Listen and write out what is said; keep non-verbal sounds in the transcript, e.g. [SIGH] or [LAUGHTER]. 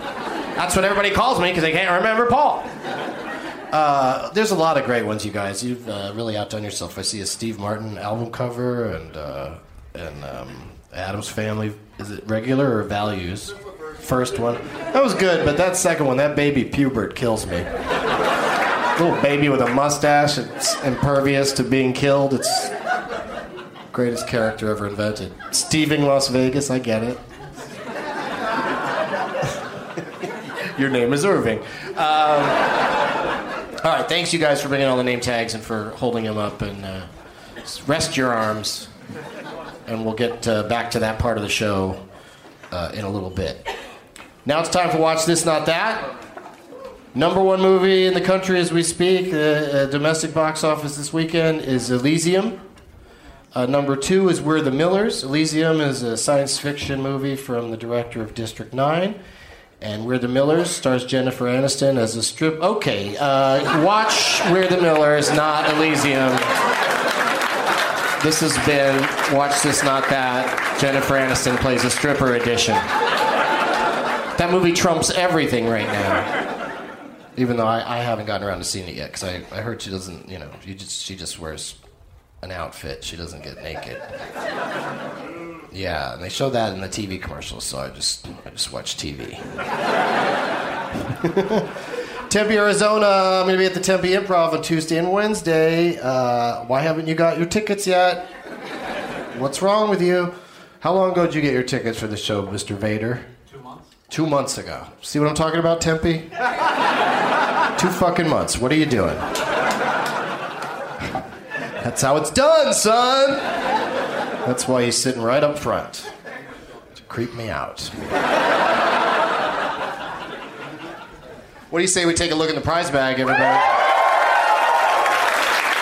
That's what everybody calls me because they can't remember Paul. Uh, there's a lot of great ones, you guys. You've uh, really outdone yourself. I see a Steve Martin album cover and uh, and um, Adam's Family. Is it regular or values? First one. That was good, but that second one, that baby pubert kills me. Little baby with a mustache. It's impervious to being killed. It's greatest character ever invented. Steving Las Vegas. I get it. Your name is Irving. All right, thanks you guys for bringing all the name tags and for holding them up and uh, s- rest your arms. And we'll get uh, back to that part of the show uh, in a little bit. Now it's time for Watch This, Not That. Number one movie in the country as we speak, uh, uh, domestic box office this weekend is Elysium. Uh, number two is We're the Millers. Elysium is a science fiction movie from the director of District 9. And We're the Millers stars Jennifer Aniston as a strip. Okay, uh, watch We're the Millers, not Elysium. This has been Watch This, Not That. Jennifer Aniston plays a stripper edition. That movie trumps everything right now. Even though I, I haven't gotten around to seeing it yet, because I, I heard she doesn't, you know, you just, she just wears an outfit. She doesn't get naked. Yeah, and they show that in the TV commercials, so I just I just watch TV. [LAUGHS] Tempe, Arizona. I'm going to be at the Tempe Improv on Tuesday and Wednesday. Uh, why haven't you got your tickets yet? What's wrong with you? How long ago did you get your tickets for the show, Mr. Vader? Two months. Two months ago. See what I'm talking about, [LAUGHS] Tempe? Two fucking months. What are you doing? That's how it's done, son. That's why he's sitting right up front to creep me out. What do you say we take a look in the prize bag, everybody?